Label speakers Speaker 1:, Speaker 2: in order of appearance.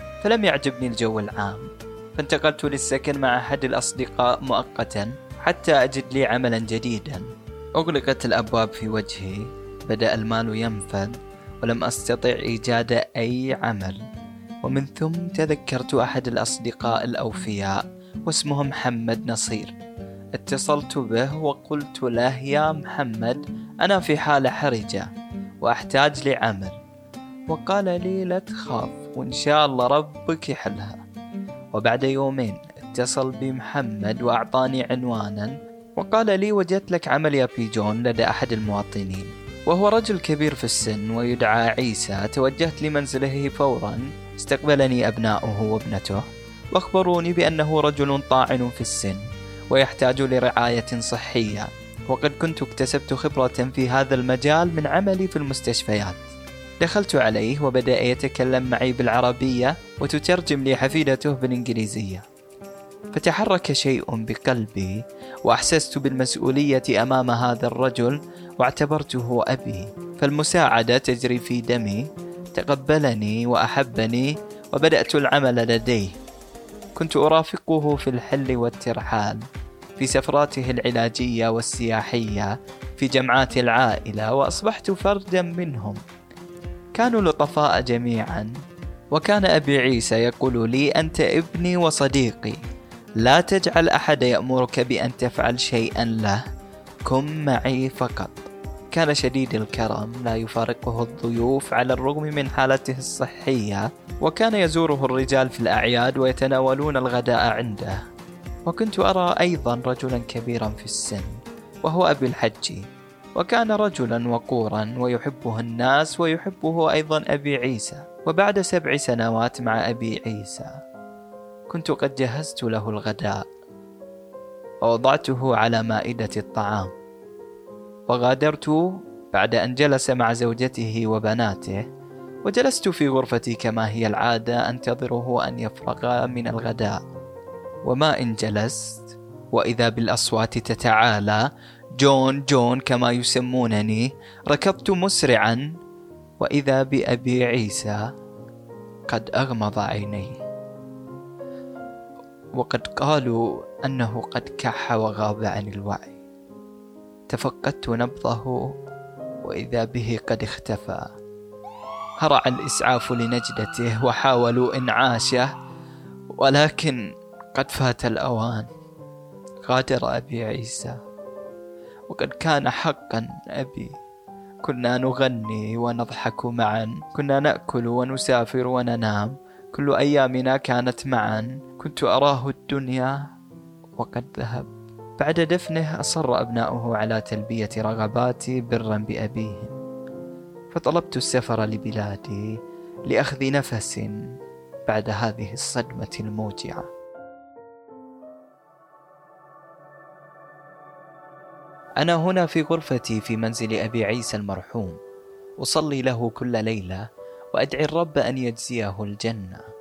Speaker 1: فلم يعجبني الجو العام. فانتقلت للسكن مع أحد الأصدقاء مؤقتا حتى أجد لي عملا جديدا. أغلقت الأبواب في وجهي. بدأ المال ينفذ. ولم أستطع إيجاد أي عمل. ومن ثم تذكرت أحد الأصدقاء الأوفياء واسمه محمد نصير. اتصلت به وقلت له يا محمد أنا في حالة حرجة وأحتاج لعمل. وقال لي لا تخاف وإن شاء الله ربك يحلها. وبعد يومين اتصل بي محمد وأعطاني عنوانا وقال لي وجدت لك عمل يا بيجون لدى أحد المواطنين وهو رجل كبير في السن ويدعى عيسى توجهت لمنزله فورا استقبلني أبناؤه وابنته وأخبروني بأنه رجل طاعن في السن. ويحتاج لرعاية صحية. وقد كنت اكتسبت خبرة في هذا المجال من عملي في المستشفيات. دخلت عليه وبدأ يتكلم معي بالعربية وتترجم لي حفيدته بالإنجليزية. فتحرك شيء بقلبي وأحسست بالمسؤولية أمام هذا الرجل واعتبرته أبي. فالمساعدة تجري في دمي تقبلني وأحبني وبدأت العمل لديه. كنت أرافقه في الحل والترحال في سفراته العلاجية والسياحية في جمعات العائلة وأصبحت فردا منهم. كانوا لطفاء جميعا وكان أبي عيسى يقول لي أنت ابني وصديقي لا تجعل أحد يأمرك بأن تفعل شيئا له كن معي فقط. كان شديد الكرم لا يفارقه الضيوف على الرغم من حالته الصحية وكان يزوره الرجال في الأعياد ويتناولون الغداء عنده. وكنت أرى أيضا رجلا كبيرا في السن وهو أبي الحجي وكان رجلا وقورا ويحبه الناس ويحبه أيضا أبي عيسى. وبعد سبع سنوات مع أبي عيسى كنت قد جهزت له الغداء. ووضعته على مائدة الطعام. وغادرت بعد أن جلس مع زوجته وبناته وجلست في غرفتي كما هي العادة أنتظره أن يفرغ من الغداء. وما إن جلست وإذا بالأصوات تتعالى جون جون كما يسمونني ركضت مسرعا وإذا بأبي عيسى قد أغمض عينيه. وقد قالوا أنه قد كح وغاب عن الوعي. تفقدت نبضه وإذا به قد اختفى. هرع الإسعاف لنجدته وحاولوا إنعاشه ولكن قد فات الأوان. غادر أبي عيسى وقد كان حقا أبي. كنا نغني ونضحك معا كنا نأكل ونسافر وننام. كل أيامنا كانت معا كنت أراه الدنيا وقد ذهب. بعد دفنه أصر أبناؤه على تلبية رغباتي برا بأبيهم فطلبت السفر لبلادي لأخذ نفس بعد هذه الصدمة الموجعة. أنا هنا في غرفتي في منزل أبي عيسى المرحوم. أصلي له كل ليلة وأدعي الرب أن يجزيه الجنة.